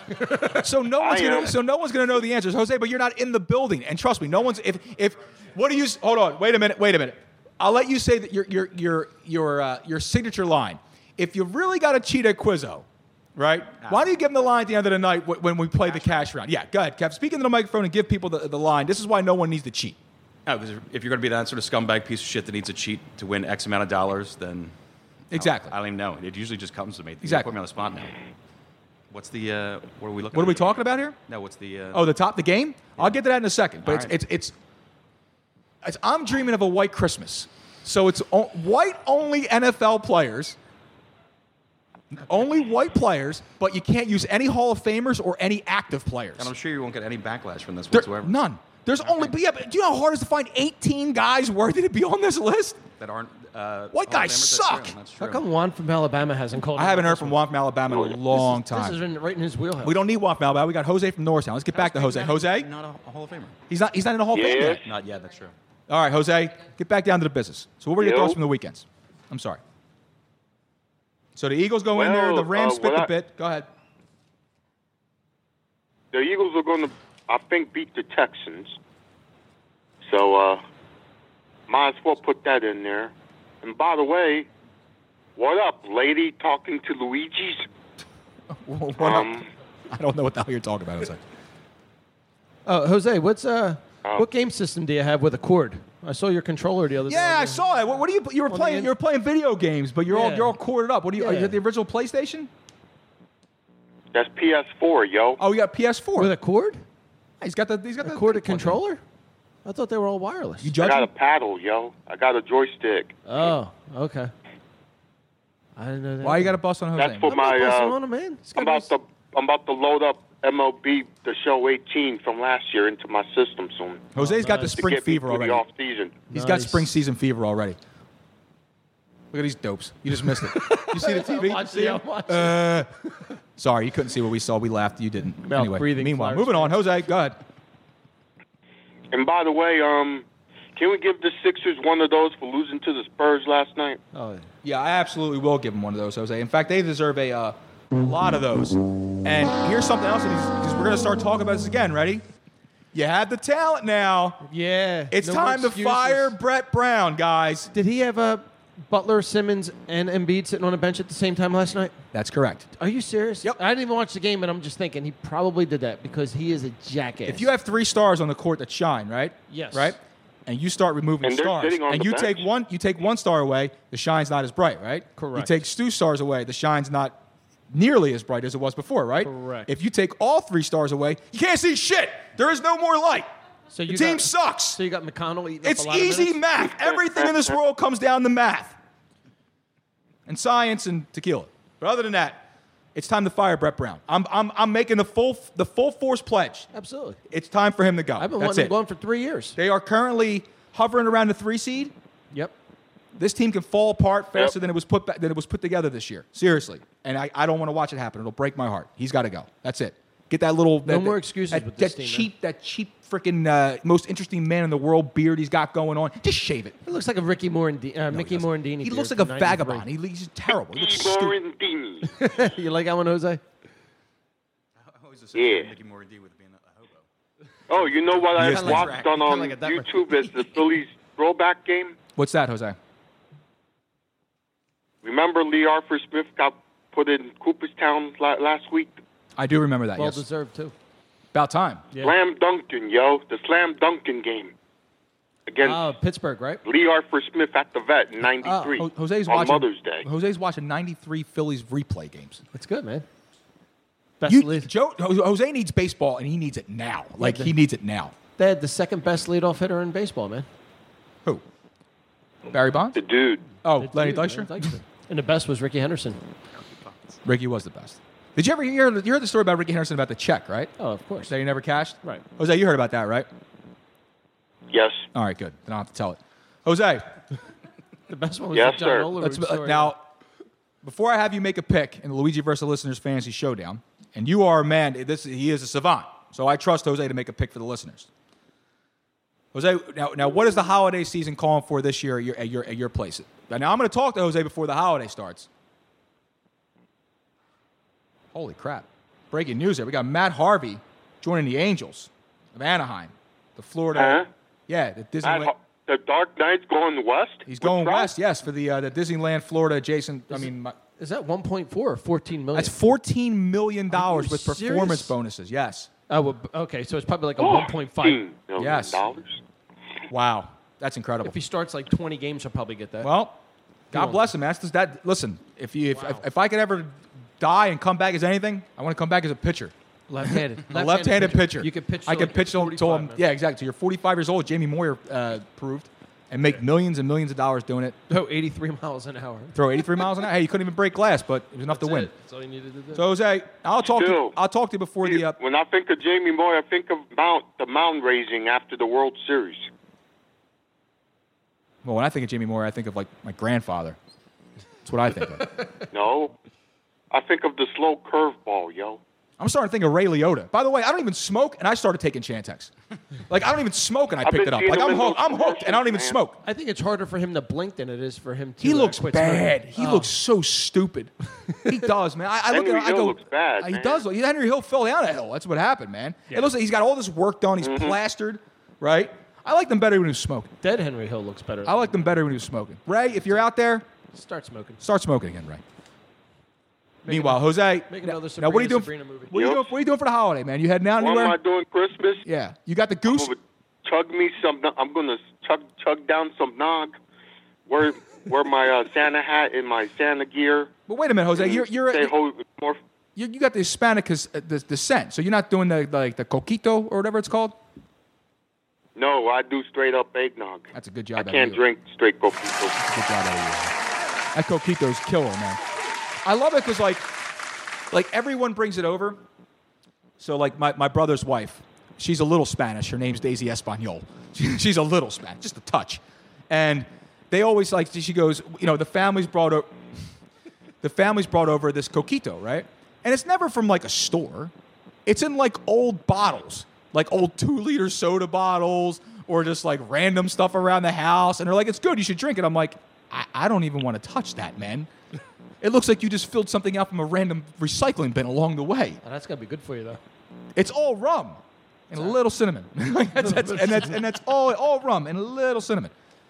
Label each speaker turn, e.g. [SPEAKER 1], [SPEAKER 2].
[SPEAKER 1] so no one's
[SPEAKER 2] I
[SPEAKER 1] gonna
[SPEAKER 2] am.
[SPEAKER 1] so no one's gonna know the answers, Jose. But you're not in the building, and trust me, no one's. If if what do you? s- Hold on. Wait a minute. Wait a minute. I'll let you say that your your your your uh, your signature line. If you really got to cheat at Quizzo, right? Why do you give them the line at the end of the night wh- when we play the cash round? Yeah, go ahead, Kev. Speak into the microphone and give people the, the line. This is why no one needs to cheat.
[SPEAKER 3] Yeah, because if you're going to be that sort of scumbag piece of shit that needs a cheat to win X amount of dollars, then
[SPEAKER 1] Exactly.
[SPEAKER 3] I don't even know. It usually just comes to me. You
[SPEAKER 1] Exactly.
[SPEAKER 3] Put me on the spot now. What's the uh, what are we looking?
[SPEAKER 1] What are
[SPEAKER 3] at
[SPEAKER 1] we
[SPEAKER 3] here?
[SPEAKER 1] talking about here?
[SPEAKER 3] No, what's the uh,
[SPEAKER 1] Oh, the top the game. I'll get to that in a second. But
[SPEAKER 3] All
[SPEAKER 1] it's,
[SPEAKER 3] right.
[SPEAKER 1] it's it's it's I'm dreaming of a white Christmas. So it's o- white only NFL players. Only white players, but you can't use any Hall of Famers or any active players.
[SPEAKER 3] And I'm sure you won't get any backlash from this
[SPEAKER 1] There-
[SPEAKER 3] whatsoever.
[SPEAKER 1] none. There's only, but yeah, but do you know how hard it is to find 18 guys worthy to be on this list?
[SPEAKER 3] That aren't uh,
[SPEAKER 1] White
[SPEAKER 3] Hall of
[SPEAKER 1] guys
[SPEAKER 3] Famers, that's
[SPEAKER 1] suck.
[SPEAKER 3] true, that's
[SPEAKER 2] How come Juan from Alabama hasn't called?
[SPEAKER 1] I
[SPEAKER 2] him
[SPEAKER 1] haven't
[SPEAKER 2] out
[SPEAKER 1] heard
[SPEAKER 2] this
[SPEAKER 1] from
[SPEAKER 2] week?
[SPEAKER 1] Juan from Alabama in a long
[SPEAKER 2] Oh, this is-
[SPEAKER 1] time.
[SPEAKER 2] This has been right in his wheelhouse.
[SPEAKER 1] we don't need Juan from Alabama. We got Jose from Norristown. Let's get back to Jose. Jose,
[SPEAKER 3] not a Hall of Famer.
[SPEAKER 1] he's not he's not in the Hall of Fame yet.
[SPEAKER 3] Not yet. That's true.
[SPEAKER 1] All right, Jose, get back down to the business. So, what were your
[SPEAKER 3] Yo.
[SPEAKER 1] thoughts from the weekends? I'm sorry. So the Eagles go in
[SPEAKER 4] Well,
[SPEAKER 1] there. The Rams
[SPEAKER 4] uh,
[SPEAKER 1] spit
[SPEAKER 4] what
[SPEAKER 1] the
[SPEAKER 4] I-
[SPEAKER 1] bit. Go ahead.
[SPEAKER 4] The Eagles are going to, I think, beat the Texans. So uh, might as well put that in there. And by the way, what up, lady? Talking to Luigi's.
[SPEAKER 1] What
[SPEAKER 4] Um,
[SPEAKER 1] up? I don't know what the hell you're talking about. It's like,
[SPEAKER 2] Oh, Jose, what's uh,
[SPEAKER 1] Oh.
[SPEAKER 2] what game system do you have with a cord? I saw your controller the other day.
[SPEAKER 1] yeah, I saw that. What, what are you? You were playing. You were playing video games, but you're all
[SPEAKER 2] Yeah.
[SPEAKER 1] you're all corded up. What do you? Are you
[SPEAKER 2] Yeah.
[SPEAKER 1] at the original PlayStation?
[SPEAKER 4] That's PS4, yo.
[SPEAKER 1] Oh, you got PS4
[SPEAKER 2] with a cord.
[SPEAKER 1] He's got the he's got the
[SPEAKER 2] corded controller. I thought they were all wireless. You
[SPEAKER 4] I got a paddle, yo. I got a joystick.
[SPEAKER 2] Oh, okay. I didn't know that.
[SPEAKER 1] Why you got a bust on Jose?
[SPEAKER 4] That's for
[SPEAKER 2] I'm
[SPEAKER 4] my.
[SPEAKER 2] not busting
[SPEAKER 4] Uh,
[SPEAKER 2] on him, man. It's
[SPEAKER 4] I'm
[SPEAKER 2] gotta be
[SPEAKER 4] about to. I'm about to load up MLB The Show 18 from last year into my system soon.
[SPEAKER 1] Jose's got the
[SPEAKER 4] To
[SPEAKER 1] spring
[SPEAKER 4] get me
[SPEAKER 1] fever
[SPEAKER 4] through the
[SPEAKER 1] already.
[SPEAKER 4] off season.
[SPEAKER 1] He's got spring season fever already. Look at these dopes. You just missed it. You see the TV?
[SPEAKER 2] Watch
[SPEAKER 1] See
[SPEAKER 2] it,
[SPEAKER 1] him?
[SPEAKER 2] watch it.
[SPEAKER 1] Uh, sorry, you couldn't see what we saw. We laughed. You didn't.
[SPEAKER 2] Mouth
[SPEAKER 1] anyway,
[SPEAKER 2] breathing
[SPEAKER 1] meanwhile,
[SPEAKER 2] fires.
[SPEAKER 1] moving on. Jose, go ahead.
[SPEAKER 4] And by the way, um, can we give the Sixers one of those for losing to the Spurs last night?
[SPEAKER 1] Oh, yeah, I absolutely will give him one of those, Jose. In fact, they deserve a, uh, a lot of those. And here's something else, because we're going to start talking about this again. Ready? You have the talent now.
[SPEAKER 2] Yeah.
[SPEAKER 1] It's
[SPEAKER 2] no more
[SPEAKER 1] time to
[SPEAKER 2] excuses.
[SPEAKER 1] fire Brett Brown, guys.
[SPEAKER 2] Did he have a Butler, Simmons, and Embiid sitting on a bench at the same time last night?
[SPEAKER 1] That's correct.
[SPEAKER 2] Are you serious? Yep. I didn't even watch the game, and I'm just thinking he probably did that because he is a jackass.
[SPEAKER 1] If you have three stars on the court that shine, right?
[SPEAKER 2] Yes.
[SPEAKER 1] Right? And you start removing
[SPEAKER 2] And they're
[SPEAKER 1] stars,
[SPEAKER 2] sitting on
[SPEAKER 1] and
[SPEAKER 2] the
[SPEAKER 1] you
[SPEAKER 2] bench.
[SPEAKER 1] take one, you take one star away, the shine's not as bright, right?
[SPEAKER 2] Correct.
[SPEAKER 1] You take two stars away, the shine's not nearly as bright as it was before, right?
[SPEAKER 2] Correct.
[SPEAKER 1] If you take all three stars away, you can't see shit. There is no more light.
[SPEAKER 2] so
[SPEAKER 1] the
[SPEAKER 2] you
[SPEAKER 1] team
[SPEAKER 2] got-
[SPEAKER 1] sucks.
[SPEAKER 2] So you got McConnell eating
[SPEAKER 1] It's
[SPEAKER 2] up a lot
[SPEAKER 1] easy
[SPEAKER 2] of minutes?
[SPEAKER 1] math. Everything in this world comes down to math and science and tequila. But other than that, it's time to fire Brett Brown. I'm, I'm, I'm making the full, the full force pledge.
[SPEAKER 2] Absolutely.
[SPEAKER 1] It's time for him to go.
[SPEAKER 2] I've been
[SPEAKER 1] That's
[SPEAKER 2] wanting him
[SPEAKER 1] it.
[SPEAKER 2] gone for three years.
[SPEAKER 1] They are currently hovering around the three seed.
[SPEAKER 2] Yep.
[SPEAKER 1] This team can fall apart faster than it was put back, than it was put together this year. Seriously, and I, I don't want to watch it happen. It'll break my heart. He's got to go. That's it. Get that little
[SPEAKER 2] No
[SPEAKER 1] that,
[SPEAKER 2] more
[SPEAKER 1] that-
[SPEAKER 2] excuses
[SPEAKER 1] That,
[SPEAKER 2] with this
[SPEAKER 1] that
[SPEAKER 2] team, man.
[SPEAKER 1] cheap that cheap freaking uh, most interesting man in the world beard he's got going on. Just shave it.
[SPEAKER 2] He looks like a Ricky Morandi- uh, Mickey Morandini.
[SPEAKER 1] He looks like
[SPEAKER 2] beard
[SPEAKER 1] a
[SPEAKER 2] from 93.
[SPEAKER 1] vagabond. He, he's terrible. He looks stupid.
[SPEAKER 2] you like that one, Jose?
[SPEAKER 4] Yeah. Oh, you know what
[SPEAKER 1] He
[SPEAKER 4] I
[SPEAKER 1] is like-
[SPEAKER 4] watched on um, YouTube is the Phillies throwback game.
[SPEAKER 1] What's that, Jose?
[SPEAKER 4] Remember Lee Arthur Smith got put in Cooperstown la- last week?
[SPEAKER 1] I do remember that.
[SPEAKER 2] Well
[SPEAKER 1] yes.
[SPEAKER 2] deserved too.
[SPEAKER 1] About time.
[SPEAKER 4] Slam Duncan, yo. The Slam Duncan game. Against
[SPEAKER 2] Oh, Pittsburgh, right? Oh,
[SPEAKER 4] Lee Arthur Smith at the vet in 93
[SPEAKER 1] Ho- Jose's
[SPEAKER 4] on
[SPEAKER 1] watching
[SPEAKER 4] Mother's Day.
[SPEAKER 1] Jose's watching 93 Phillies replay games.
[SPEAKER 2] That's good, man.
[SPEAKER 1] You- Joe, Jose needs baseball and he needs it now. Like
[SPEAKER 2] they-
[SPEAKER 1] he needs it now.
[SPEAKER 2] They had the second best leadoff hitter in baseball, man.
[SPEAKER 1] Who? Barry Bonds?
[SPEAKER 4] The dude.
[SPEAKER 1] Oh,
[SPEAKER 2] The
[SPEAKER 1] Lenny
[SPEAKER 2] dude, Lenny
[SPEAKER 1] Dykstra?
[SPEAKER 2] Dykstra. and the best was Ricky Henderson.
[SPEAKER 1] Ricky was the best. Did you ever hear you heard the story about Ricky Henderson about the check, right?
[SPEAKER 2] Oh, of course.
[SPEAKER 1] That he never cashed?
[SPEAKER 2] Right.
[SPEAKER 1] Jose, you heard about that, right?
[SPEAKER 4] Yes.
[SPEAKER 1] All right, good. Then I'll have to tell it. Jose.
[SPEAKER 2] the best one was
[SPEAKER 4] Yes,
[SPEAKER 2] the John
[SPEAKER 4] sir.
[SPEAKER 2] Olerud
[SPEAKER 1] Let's, uh,
[SPEAKER 2] story.
[SPEAKER 1] now, before I have you make a pick in the Luigi versus the listeners fantasy showdown, and you are a man, this he is a savant, so I trust Jose to make a pick for the listeners. Jose, now, now what is the holiday season calling for this year at your, at your, at your place? Now I'm going to talk to Jose before the holiday starts. Holy crap! Breaking news there. We got Matt Harvey joining the Angels of Anaheim, the Florida.
[SPEAKER 4] Huh?
[SPEAKER 1] Yeah, the
[SPEAKER 4] That
[SPEAKER 1] Disneyland.
[SPEAKER 4] ho- the Dark Knight's going west?
[SPEAKER 1] He's going west, yes, for the uh, the Disneyland Florida adjacent. I mean, my,
[SPEAKER 2] Is that 1.4 or 14 million?
[SPEAKER 1] That's fourteen million
[SPEAKER 2] Are
[SPEAKER 1] dollars
[SPEAKER 2] you
[SPEAKER 1] with
[SPEAKER 2] serious?
[SPEAKER 1] performance bonuses. Yes.
[SPEAKER 2] Oh, well, b- okay. So it's probably like a
[SPEAKER 1] Oh,
[SPEAKER 2] 1.5.
[SPEAKER 1] Yes. Wow, that's incredible.
[SPEAKER 2] If he starts like 20 games, he'll probably get that.
[SPEAKER 1] Well, God
[SPEAKER 2] won't.
[SPEAKER 1] bless him. That's that's- that. Listen, if you if, if, if I could ever die and come back as anything, I want to come back as a pitcher.
[SPEAKER 2] Left-handed.
[SPEAKER 1] a
[SPEAKER 2] Left-handed
[SPEAKER 1] left-handed
[SPEAKER 2] pitcher.
[SPEAKER 1] pitcher.
[SPEAKER 2] You could pitch
[SPEAKER 1] I
[SPEAKER 2] till
[SPEAKER 1] could pitch till, till I'm, yeah, exactly. till You're 45 years old. Jamie Moyer uh, proved, and make millions and millions of dollars doing it.
[SPEAKER 2] No, 83 Oh, miles an hour.
[SPEAKER 1] Throw 83 miles an hour. Hey, you couldn't even break glass, but it was enough to win.
[SPEAKER 2] That's all you needed to do.
[SPEAKER 1] So Jose, I'll talk. To, you-
[SPEAKER 4] Still.
[SPEAKER 1] I'll talk to you before the. Uh,
[SPEAKER 4] When I think of Jamie Moore, I think of Mount, the mound raising after the World Series.
[SPEAKER 1] well, when I think of Jamie Moyer, I think of like my grandfather. That's what I think of.
[SPEAKER 4] No. I think of the slow curveball, yo.
[SPEAKER 1] I'm starting to think of Ray Liotta. By the way, I don't even smoke, and I started taking Chantix. Like I don't even smoke, and I
[SPEAKER 4] I've
[SPEAKER 1] picked it
[SPEAKER 4] been
[SPEAKER 1] up.
[SPEAKER 4] seeing
[SPEAKER 1] Like
[SPEAKER 4] him
[SPEAKER 1] I'm
[SPEAKER 4] in
[SPEAKER 1] hooked.
[SPEAKER 4] those
[SPEAKER 1] I'm hooked, and I don't even
[SPEAKER 4] commercials,
[SPEAKER 1] smoke.
[SPEAKER 2] I think it's harder for him to blink than it is for him to.
[SPEAKER 1] He
[SPEAKER 2] uh,
[SPEAKER 1] looks
[SPEAKER 2] quit
[SPEAKER 1] bad.
[SPEAKER 2] smoking.
[SPEAKER 1] He
[SPEAKER 2] Oh.
[SPEAKER 1] looks so stupid. He does, man. I, I look at
[SPEAKER 4] Henry
[SPEAKER 1] him. I
[SPEAKER 4] Hill
[SPEAKER 1] go.
[SPEAKER 4] looks bad,
[SPEAKER 1] he
[SPEAKER 4] man.
[SPEAKER 1] does. Look, Henry Hill fell down a hill. That's what happened, man. It looks like he's got all this work done. He's
[SPEAKER 4] Mm-hmm.
[SPEAKER 1] plastered, right? I like them better when he was smoking.
[SPEAKER 2] Oh. Dead Henry Hill looks better.
[SPEAKER 1] I like them better when he was smoking. Ray, if you're out there,
[SPEAKER 2] Start smoking.
[SPEAKER 1] start smoking again, Ray. Meanwhile, Jose,
[SPEAKER 2] make
[SPEAKER 1] now-
[SPEAKER 2] another
[SPEAKER 1] now what are you
[SPEAKER 2] Sabrina,
[SPEAKER 1] doing?
[SPEAKER 2] Sabrina movie.
[SPEAKER 1] What, are you
[SPEAKER 4] Yep.
[SPEAKER 1] doing what are you doing for the holiday, man? You heading out
[SPEAKER 4] What
[SPEAKER 1] anywhere?
[SPEAKER 4] am I doing Christmas?
[SPEAKER 1] yeah, you got the goose.
[SPEAKER 4] Chug me some. I'm gonna chug chug down some nog. Wear wear my uh, Santa hat and my Santa gear.
[SPEAKER 1] But wait a minute, Jose,
[SPEAKER 4] And
[SPEAKER 1] you're you're
[SPEAKER 4] say
[SPEAKER 1] you
[SPEAKER 4] ho- more.
[SPEAKER 1] you, you got the Hispanic cause, uh, the, descent, so you're not doing the like the coquito or whatever it's called.
[SPEAKER 4] No, I do straight up eggnog.
[SPEAKER 1] That's a good job.
[SPEAKER 4] I can't drink straight coquito.
[SPEAKER 1] Good job out of you. That coquito's killer, man. I love it because like, like everyone brings it over. So like my, my brother's wife, she's a little Spanish. Her name's Daisy Espanol. She- she's a little Spanish, just a touch. And they always like she goes, you know, the family's brought over, the family's brought over this coquito, right? And it's never from like a store. It's in like old bottles, like old two liter soda bottles, or just like random stuff around the house. And they're like, it's good, you should drink it. I'm like, I, I don't even want to touch that, man. It looks like you just filled something out from a random recycling bin along the way.
[SPEAKER 2] Oh, that's gonna be good for you though.
[SPEAKER 1] It's all rum and a little cinnamon. that's, that's, and, that's, and that's all, all rum and a little cinnamon.